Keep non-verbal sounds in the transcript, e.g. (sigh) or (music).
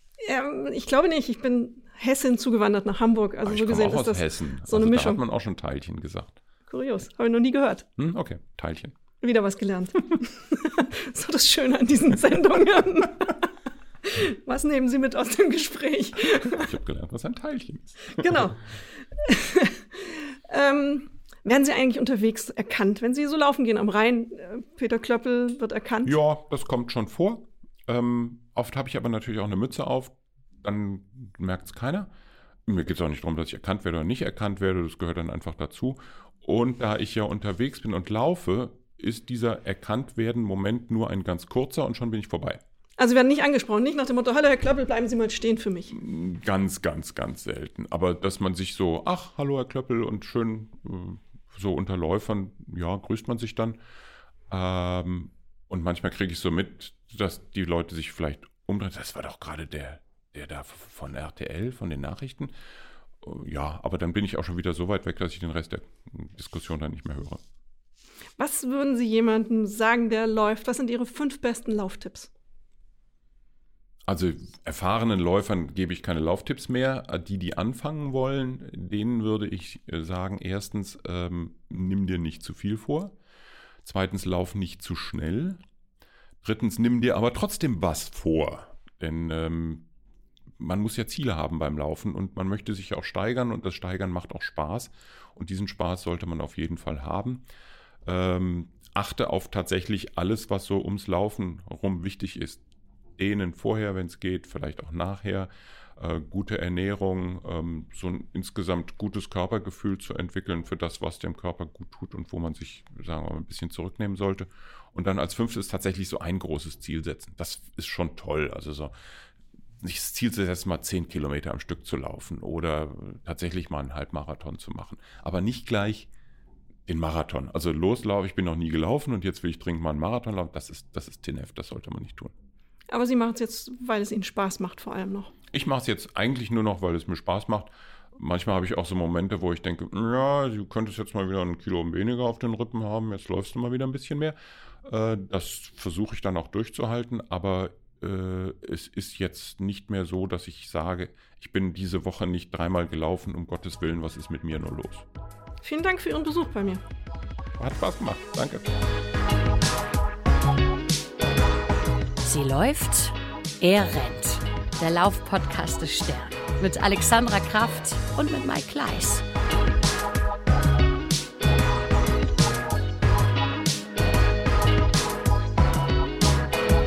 Ähm, ich glaube nicht. Ich bin Hessin zugewandert nach Hamburg. Also so ich gesehen auch ist das Hessen. so eine also Mischung. Da hat man auch schon Teilchen gesagt. Kurios. Habe ich noch nie gehört. Hm, okay, Teilchen. Wieder was gelernt. (laughs) so das Schöne an diesen Sendungen. was nehmen Sie mit aus dem Gespräch? Ich habe gelernt, was ein Teilchen ist. genau. (laughs) ähm, werden Sie eigentlich unterwegs erkannt, wenn Sie so laufen gehen am Rhein? Peter Klöppel wird erkannt? Ja, das kommt schon vor. Ähm, oft habe ich aber natürlich auch eine Mütze auf, dann merkt es keiner. Mir geht es auch nicht darum, dass ich erkannt werde oder nicht erkannt werde, das gehört dann einfach dazu. Und da ich ja unterwegs bin und laufe, ist dieser Erkanntwerden-Moment nur ein ganz kurzer und schon bin ich vorbei. Also werden nicht angesprochen, nicht nach dem Motto, hallo Herr Klöppel, bleiben Sie mal stehen für mich. Ganz, ganz, ganz selten. Aber dass man sich so, ach, hallo Herr Klöppel und schön äh, so unter Läufern, ja, grüßt man sich dann. Ähm, und manchmal kriege ich so mit, dass die Leute sich vielleicht umdrehen. Das war doch gerade der, der da von RTL, von den Nachrichten. Ja, aber dann bin ich auch schon wieder so weit weg, dass ich den Rest der Diskussion dann nicht mehr höre. Was würden Sie jemandem sagen, der läuft? Was sind Ihre fünf besten Lauftipps? Also erfahrenen Läufern gebe ich keine Lauftipps mehr. Die, die anfangen wollen, denen würde ich äh, sagen, erstens, ähm, nimm dir nicht zu viel vor. Zweitens, lauf nicht zu schnell. Drittens, nimm dir aber trotzdem was vor. Denn ähm, man muss ja Ziele haben beim Laufen und man möchte sich auch steigern und das Steigern macht auch Spaß. Und diesen Spaß sollte man auf jeden Fall haben. Ähm, achte auf tatsächlich alles, was so ums Laufen rum wichtig ist dehnen vorher, wenn es geht, vielleicht auch nachher. Äh, gute Ernährung, ähm, so ein insgesamt gutes Körpergefühl zu entwickeln für das, was dem Körper gut tut und wo man sich, sagen wir mal, ein bisschen zurücknehmen sollte. Und dann als fünftes tatsächlich so ein großes Ziel setzen. Das ist schon toll. Also so nicht das Ziel zu setzen, mal zehn Kilometer am Stück zu laufen oder tatsächlich mal einen Halbmarathon zu machen. Aber nicht gleich den Marathon. Also loslaufen, ich bin noch nie gelaufen und jetzt will ich dringend mal einen Marathon laufen. Das ist, das ist TNF, das sollte man nicht tun. Aber Sie machen es jetzt, weil es Ihnen Spaß macht, vor allem noch. Ich mache es jetzt eigentlich nur noch, weil es mir Spaß macht. Manchmal habe ich auch so Momente, wo ich denke, ja, du könntest jetzt mal wieder ein Kilo weniger auf den Rippen haben, jetzt läufst du mal wieder ein bisschen mehr. Äh, das versuche ich dann auch durchzuhalten, aber äh, es ist jetzt nicht mehr so, dass ich sage, ich bin diese Woche nicht dreimal gelaufen, um Gottes Willen, was ist mit mir nur los? Vielen Dank für Ihren Besuch bei mir. Hat Spaß gemacht, danke. Sie läuft, er rennt. Der Laufpodcast des Stern. Mit Alexandra Kraft und mit Mike Kleiss.